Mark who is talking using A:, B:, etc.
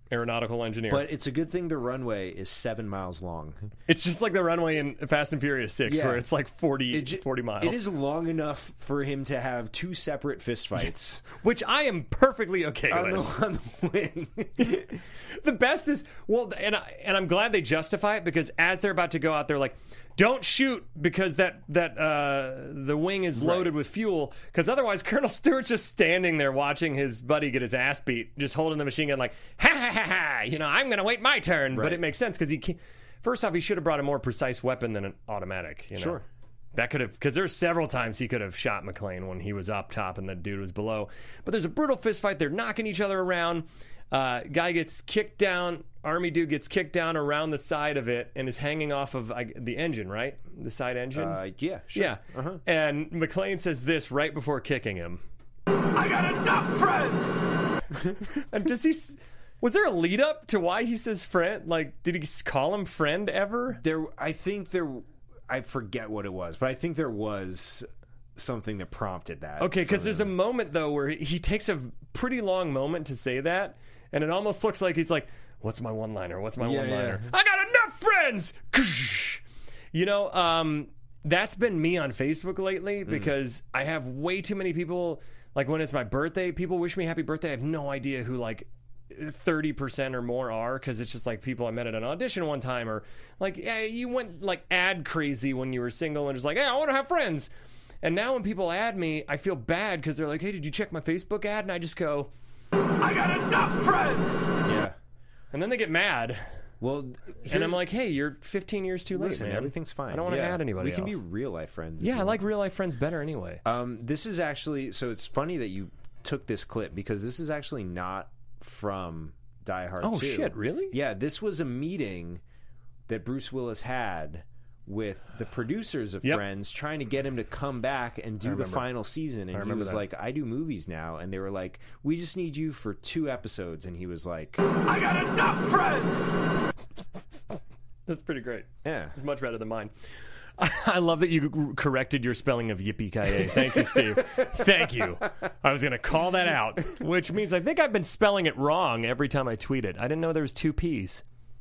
A: aeronautical engineer,
B: But it's a good thing the runway is seven miles long.
A: it's just like the runway in Fast and Furious Six,
B: Yeah.
A: where it's like 40,
B: It ju-
A: 40 miles.
B: It is long enough for him to have two separate fistfights
A: which I am perfectly okay
B: on,
A: with.
B: the, on the wing.
A: The best is well, and I, and I'm glad they justify it because as they're about to go out, they're like, "Don't shoot because that that uh, the wing is loaded with fuel because otherwise Colonel Stewart's just standing there watching his buddy get his ass beat, just holding the machine gun like, ha ha ha ha, you know, I'm gonna wait my turn, but
B: Right.
A: it makes sense because he can't, first off he should have brought a more precise weapon than an automatic, you know?
B: Sure.
A: That could have, because there's several times he could have shot McLean when he was up top and the dude was below. But there's a brutal fist fight. They're knocking each other around. Uh, guy gets kicked down. Army dude gets kicked down around the side of it and is hanging off of I, the engine, right? The side engine.
B: uh, yeah, sure. Uh-huh.
A: Yeah. And McLean says this right before kicking him.
C: I got enough friends!
A: And does he? s- Was there a lead up to why he says friend? Like, did he s- call him friend ever?
B: There, I think there, I forget what it was, but I think there was something that prompted that.
A: Okay, because there's a moment though where he, he takes a pretty long moment to say that, and it almost looks like he's like, "What's my one liner? What's my
B: Yeah,
A: one liner? I got enough friends." You know, um, that's been me on Facebook lately because I have way too many people. Like when it's my birthday, people wish me happy birthday. I have no idea who like. 30% or more are because it's just like people I met at an audition one time, or like, yeah, you went like ad crazy when you were single and just like, hey, I want to have friends. And now when people add me, I feel bad because they're like, "Hey, did you check my Facebook ad?" And I just go,
C: I got enough friends!
B: yeah.
A: and then they get mad,
B: Well,
A: and
B: here's-
A: I'm like, "Hey, you're 15 years too late,
B: listen,
A: man.
B: everything's fine.
A: I don't want to
B: Yeah.
A: add anybody.
B: We can be
A: else.
B: real life friends. if
A: yeah,
B: you
A: I
B: want.
A: like real life friends better anyway.
B: Um, this is actually so. It's funny that you took this clip because this is actually not from Die Hard.
A: Oh,
B: 2.
A: shit, really?
B: Yeah, this was a meeting that Bruce Willis had with the producers of
A: Yep.
B: Friends, trying to get him to come back and do the final season. And he
A: remember
B: was
A: that.
B: like, "I do movies now," and they were like, "We just need you for two episodes," and he was like,
C: I got enough friends!
A: That's pretty great.
B: "Yeah."
A: It's much better than mine. I love that you corrected your spelling of yippee ki Thank you, Steve. Thank you. I was going to call that out, which means I think I've been spelling it wrong every time I tweet it. I didn't know there was two P's.